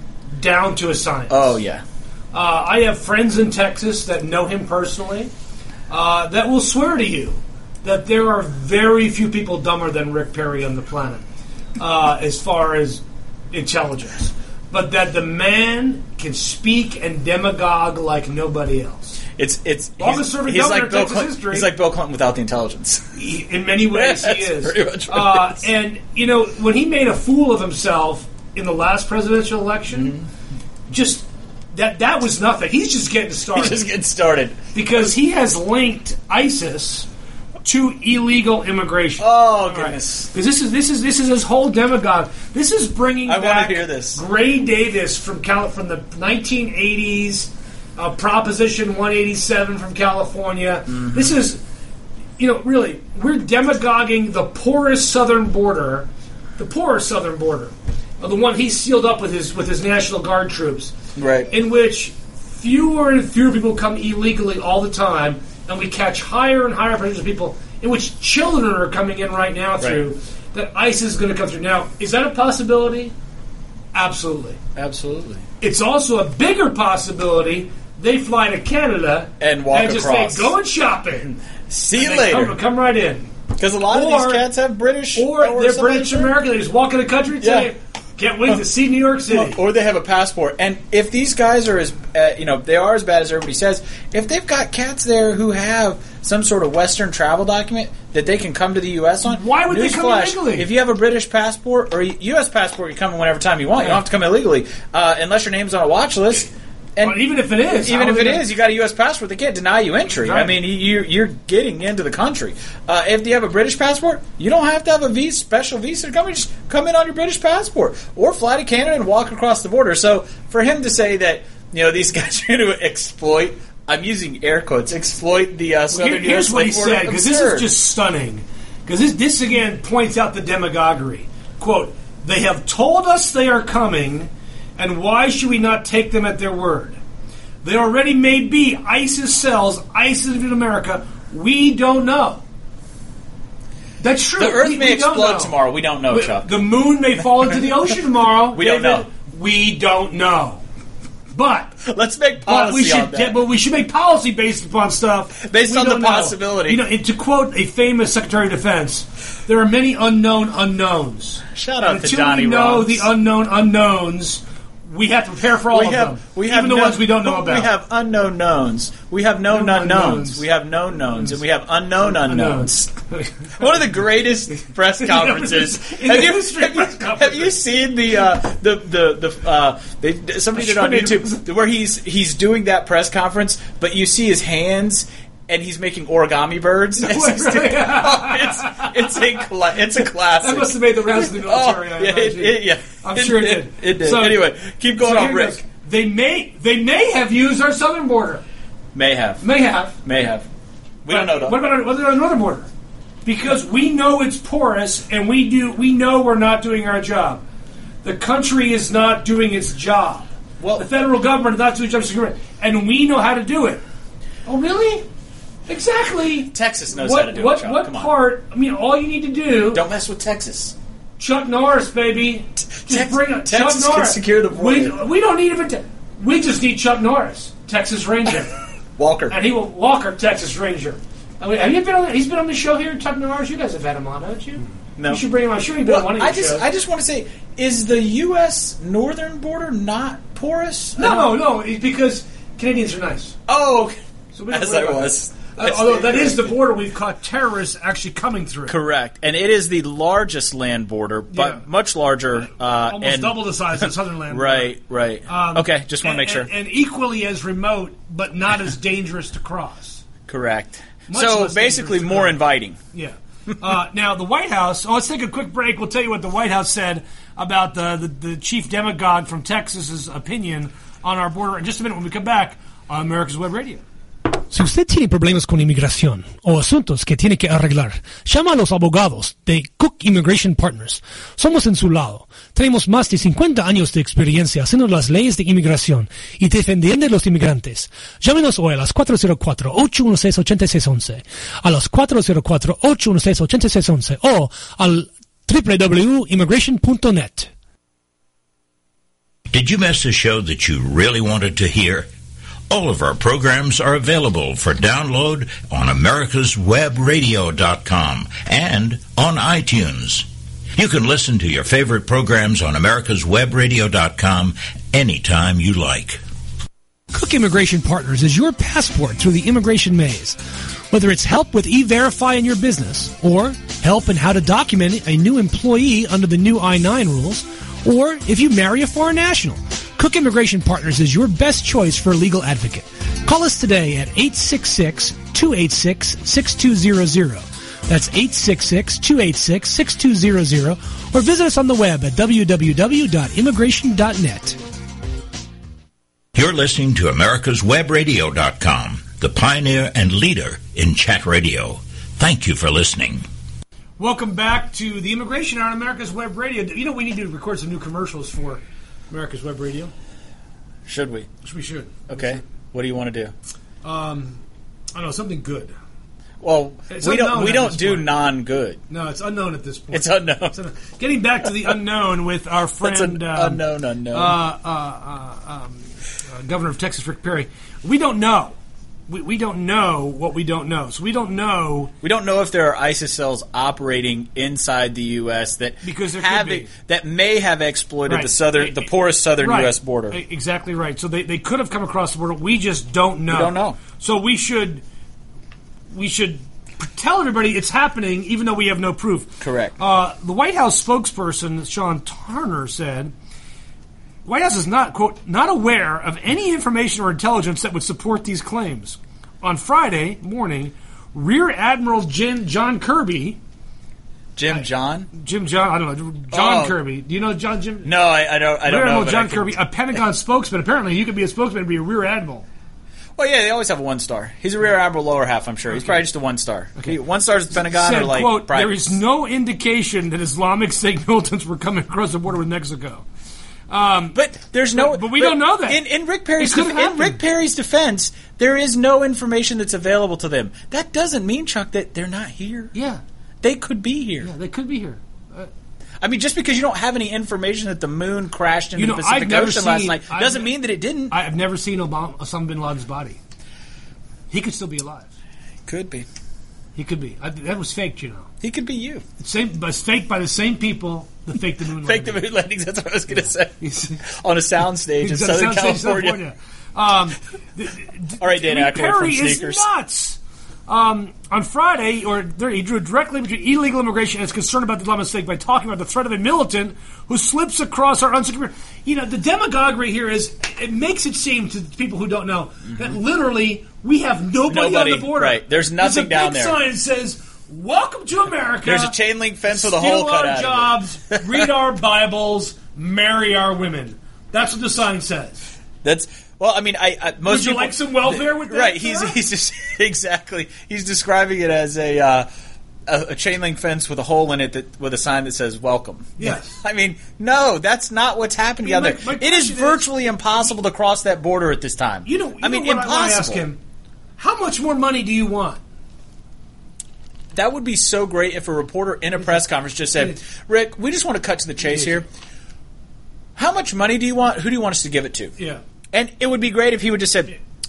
down to a science. Oh yeah. Uh, I have friends in Texas that know him personally uh, that will swear to you that there are very few people dumber than Rick Perry on the planet uh, as far as intelligence. but that the man can speak and demagogue like nobody else. It's it's Longest he's, serving he's governor like Bill Texas Clinton. history. He's like Bill Clinton without the intelligence. He- in many ways, he That's is. pretty much what uh, is. And you know, when he made a fool of himself in the last presidential election, just that that was nothing. He's just getting started He's just getting started. because he has linked ISIS to illegal immigration. Oh goodness. Because this is this is this is his whole demagogue. This is bringing I back hear this. Gray Davis from Cal- from the 1980s, uh, Proposition 187 from California. Mm-hmm. This is, you know, really we're demagoguing the poorest southern border, the poorest southern border, uh, the one he sealed up with his with his National Guard troops, Right. in which fewer and fewer people come illegally all the time, and we catch higher and higher percentages of people, in which children are coming in right now through, that ISIS is going to come through. Now, is that a possibility? Absolutely. Absolutely. It's also a bigger possibility they fly to Canada And walk just across. say, going shopping. See you And they Come, later. come right in. Because a lot of these cats have British Or they're British. American. They just walk in the country and say, can't wait to see New York City. Or they have a passport. And if these guys are as, uh, you know, they are as bad as everybody says, if they've got cats there who have some sort of Western travel document that they can come to the U.S. on, Why would they come newsflash, illegally? If you have a British passport or a U.S. passport, you come in whenever time you want. You don't have to come illegally, uh, unless your name's on a watch list. And But even if it is, even if it gonna- is, you got a U.S. passport. They can't deny you entry. I mean, you, you're getting into the country. Uh, if you have a British passport, you don't have to have a visa, special visa to come. in. Just come in on your British passport, or fly to Canada and walk across the border. So for him to say that you know these guys are going to exploit, I'm using air quotes, exploit the uh, Here- southern here's U.S. what he border, said because this is just stunning. Because this, this again points out the demagoguery. Quote: They have told us they are coming, and why should we not take them at their word? They already may be ISIS cells, ISIS in America. We don't know. That's true. the Earth We- may we explode tomorrow. We don't know, We- Chuck. The moon may fall into the ocean tomorrow. We don't know. We don't know. But Let's make but policy we should, on that. but we should make policy based upon stuff Based on the don't know. possibility. You know, to quote a famous Secretary of Defense, there are many unknown unknowns. Shout out And to until Donnie we know Ross. the unknown unknowns, we have to prepare for all we of have them, we have even the ones we don't know about. We have unknown knowns. We have known Known unknowns. unknowns. We have known knowns, and we have unknown unknowns. unknowns. One of the greatest press conferences. Have, you, have, you, press conferences. have you seen the uh, the the the uh, they, somebody did it on YouTube where he's he's doing that press conference, but you see his hands. And he's making origami birds. Really? oh, it's, it's a cla- it's a classic. that must have made the rounds of the oh, military. I yeah, it, imagine. it, yeah, I'm sure it did. It, did. So- anyway, keep going So on, here Rick. goes. They may they may have used our southern border. May have. May have. May have. We don't know though. What about our, what about our northern border? Because we know it's porous, and we do we know we're not doing our job. The country is not doing its job. Well- the federal government is not doing its job, and we know how to do it. Oh, really? Exactly. Texas knows what, how to do what, it. Chuck. What Come on. part? I mean, all you need to do. Don't mess with Texas. Chuck Norris, baby. Just Tex- bring it. Texas Chuck can secure the We, border. we don't need even. Te- we just need Chuck Norris, Texas Ranger. Walker. and he will Walker, Texas Ranger. I mean, have you been on? He's been on the show here, Chuck Norris. You guys have had him on, haven't you? No. You should bring him on. Sure, he's been on Well, one of I just shows. I just want to say, is the U.S. northern border not porous? no, no, it's because Canadians are nice. Oh, So as I was. that. Uh, although that is the border we've caught terrorists actually coming through. Correct, and it is the largest land border, but Yeah. much larger. Uh, Almost and, double the size of the southern land. Right, right. Um, okay, just want to make sure. And, and equally as remote, but not as dangerous to cross. Correct. Much So basically, more inviting. Yeah. Uh, now the White House. Oh, let's take a quick break. We'll tell you what the White House said about the the, the chief demagogue from Texas's opinion on our border in just a minute when we come back on America's Web Radio. Si usted tiene problemas con inmigración o asuntos que tiene que arreglar, llama a los abogados de Cook Immigration Partners. Somos en su lado. Tenemos más de 50 años de experiencia haciendo las leyes de inmigración y defendiendo a los inmigrantes. Llámenos hoy a las 404-816-8611, a las 404-816-8611 o al www.immigration.net. Did you miss a show that you really wanted to hear? All of our programs are available for download on americaswebradio.com and on iTunes. You can listen to your favorite programs on americaswebradio.com anytime you like. Cook Immigration Partners is your passport through the immigration maze. Whether it's help with e-verify in your business, or help in how to document a new employee under the new I-9 rules, or if you marry a foreign national, Cook Immigration Partners is your best choice for a legal advocate. Call us today at 866-286-6200. That's 866-286-6200 or visit us on the web at www.immigration.net. You're listening to americaswebradio.com, the pioneer and leader in chat radio. Thank you for listening. Welcome back to the Immigration on America's Web Radio. You know, we need to record some new commercials for America's Web Radio. Should we? We should. Okay. What do you want to do? Um, I don't know, something good. Well, It's we don't we don't do point. non-good. No, it's unknown at this point. It's unknown. It's unknown. Getting back to the unknown with our friend, um, unknown unknown. uh, uh, uh, um, uh, Governor of Texas, Rick Perry. We don't know. We, we don't know what we don't know. So we don't know we don't know if there are ISIS cells operating inside the U.S. that Because there could have be. that may have exploited Right. the southern, the porous southern right. U.S. border. Exactly right. So they, they could have come across the border. We just don't know. don't know. So we should we should tell everybody it's happening, even though we have no proof. Correct. Uh, the White House spokesperson Sean Turner said. White House is not quote not aware of any information or intelligence that would support these claims. On Friday morning, Rear Admiral Jim, John Kirby, Jim John? Jim John, I don't know, John Oh. Kirby. Do you know John Jim? No, I, I don't. I don't Rear know. Admiral John Kirby, a Pentagon spokesman. Apparently, you could be a spokesman and be a Rear Admiral. Well, yeah, they always have a one star. He's a rear admiral lower half. I'm sure. He's probably just a one star. Okay. One stars the Pentagon said, or like quote, there is no indication that Islamic State militants were coming across the border with Mexico. Um, But there's no. But- but we don't know that. In, in Rick Perry's def- in. Rick Perry's defense, there is no information that's available to them. That doesn't mean Chuck that they're not here. yeah, They could be here. yeah, they could be here. I mean, just because you don't have any information that the moon crashed into You know, the Pacific I've Ocean last night doesn't ne- mean that it didn't. I have never seen Obama, Osama bin Laden's body. He could still be alive. could be. He could be. I, that was faked, you know. He could be you. Same, but it's faked by the same people that faked the moon. Fake the moon landings. That's what I was going to say. On a soundstage in Southern Soundstage, California. Um, th- th- All right, Dana Rick Aykroyd from Perry is Sneakers. nuts. Um, on Friday, or there, he drew directly between illegal immigration and his concern about the Islamic State by talking about the threat of a militant who slips across our unsecured. You know, the demagoguery here is it makes it seem to people who don't know that literally we have nobody, Mm-hmm. Nobody, on the border. right. There's nothing a down big there. sign that says "Welcome to America." There's a chain link fence with a hole cut our out of jobs, read our Bibles, marry our women. That's what the sign says. That's well. I mean, I, I most Would you people, like some welfare with that, Right. He's sir? he's just exactly. He's describing it as a. Uh, a, a chain link fence with a hole in it that with a sign that says "Welcome." Yes. I mean, no, that's not what's happening down my- there. my it is question is- virtually impossible to cross that border at this time. You know, you I mean, know what I want to impossible. ask him. How much more money do you want? That would be so great if a reporter in a press conference just said, "Rick, we just want to cut to the chase here. How much money do you want? Who do you want us to give it to?" Yeah. And it would be great if he would just said,